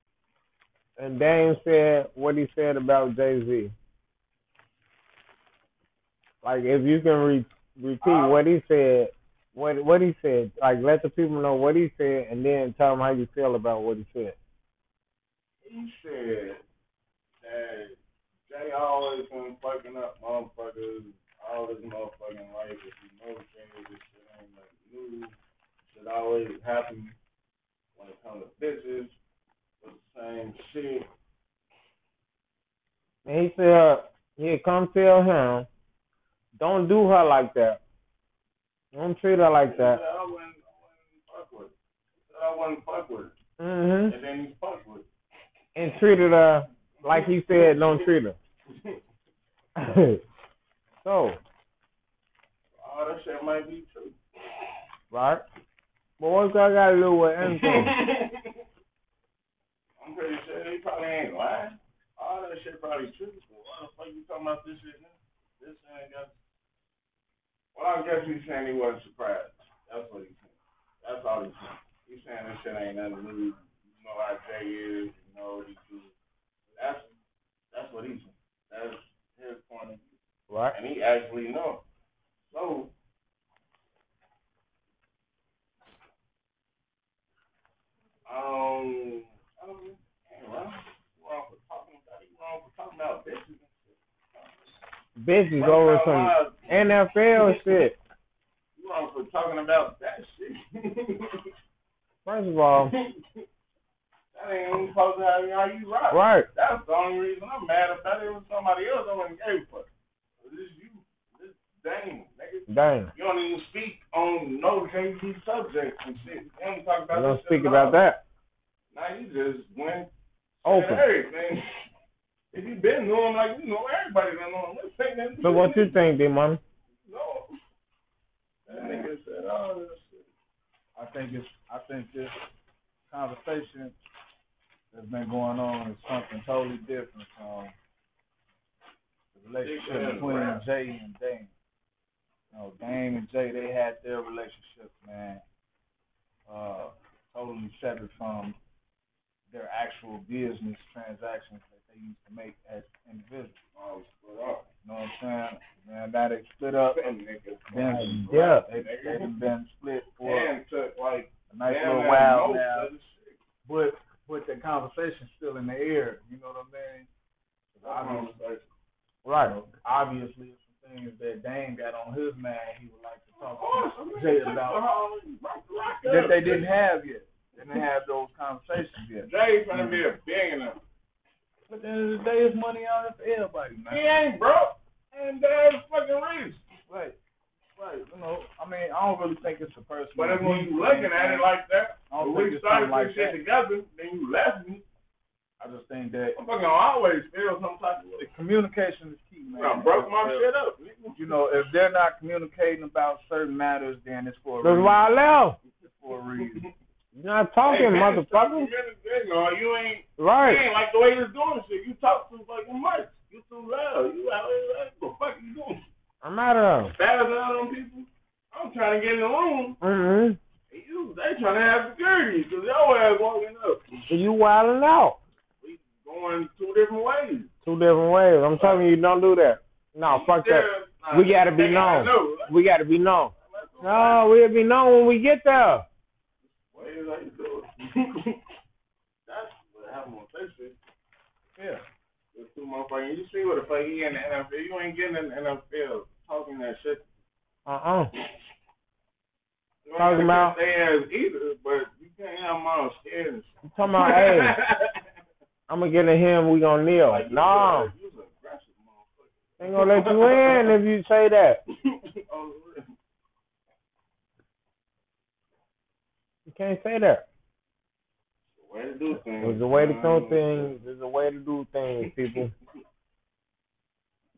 And Dame said what he said about Jay Z. Like if you can re- repeat what he said, what what he said, like let the people know what he said, and then tell them how you feel about what he said. He said that Jay always been fucking up motherfuckers all his motherfucking life. If you know things, this shit ain't like new. Shit always happen when it comes to bitches. It's the same shit. And he said he come tell him, don't do her like that. Don't treat her like He said, that. I wouldn't, I wouldn't fuck with it. He said, I wouldn't fuck with it. Mhm. And then he fucked with it. And treated her like he said, don't treat her. so All that shit might be true. right. But what's that got to do with anything? I'm pretty sure he probably ain't lying. All that shit probably true. So why the fuck you talking about this shit now? This shit ain't got. Well, I guess he's saying he wasn't surprised. That's what he's saying. That's all he's saying. He's saying this shit ain't nothing new. You know how Jay is. You know what he do. That's that's what he's saying. That's his point of view. Right. And he actually know. So um I don't know. Ain't wrong. He wrong for talking about he wrong for talking about bitches. Bitch is over some NFL shit. You wrong for talking about that shit. First of all, that ain't supposed to have how you rock. right. That's the only reason I'm mad about it. It was somebody else I wouldn't gave a fuck. This you, this Damon, nigga. Damn. You don't even speak on no JG subjects and shit. You don't talk I about don't this shit speak at all. about that. Now you just went Open. said everything. If you been knowing like you know everybody done know him. Let's say that. So what you think, D Money? No. That nigga said "Oh, all this shit. I think it's I think this conversation that's been going on is something totally different from the relationship between Jay and Dame. You know, Dame and Jay they had their relationship, man, uh, totally separate from their actual business transactions that they used to make as individuals. Oh, split up. You know what I'm saying? Man, now they split up. Them niggas. Been, Yeah. they, they've been split for And took like a nice damn little near while most now of the shit. but but the conversation's still in the air. You know what I mean? I don't know. Right. Obviously, it's some things that Dane got on his mind he would like to Of talk course, I mean, to Jay took the about whole- rock- rock up. that they didn't have yet. They didn't have those conversations yet. Jay's gonna be a billionaire. But at the end of the day, it's money out there for everybody, He man. ain't broke, and that's fucking rich. Right. Right. You know, I mean, I don't really think it's a personal. But if when you looking at it like that, I don't when think we it's started something like this shit that. together, then you left me. I just think that I'm fucking always feel some type of the way. communication is key, man. I broke my shit up. nigga. You know, if they're not communicating about certain matters, then it's for a That's reason. why I left. For a reason. You're not Hey, talking, man, motherfucker. You know, you ain't, you Right. ain't like the way you're doing shit. You talk too fucking much. You too loud. You out here like, what the fuck you doing? I'm out Oh. of. Spazzing out on people. I'm trying to get in the room. Mm-hmm. And you, they trying to have security because your ass walking up. You wilding out. We going two different ways. Two different ways. I'm telling you, don't do that. No, fuck that. Yeah, We gotta be they gotta known. know. We got to be known. No, we'll be known when we get there. What is how you do it? That's what happened on Texas. Yeah. The two motherfuckers. You see what the fuck he in the NFL. You ain't getting in the NFL talking that shit. Uh-uh. You ain't Talking gotta about- get their ass either, but you can't have them all scared and shit. I'm talking about, hey, I'm going to get in here and we going to kneel. Like, No. You was aggressive, motherfucker. They ain't going to let you in if you say that. oh, really? You can't say that. The way to do things. There's a way to do man. things. There's a way to do things, people.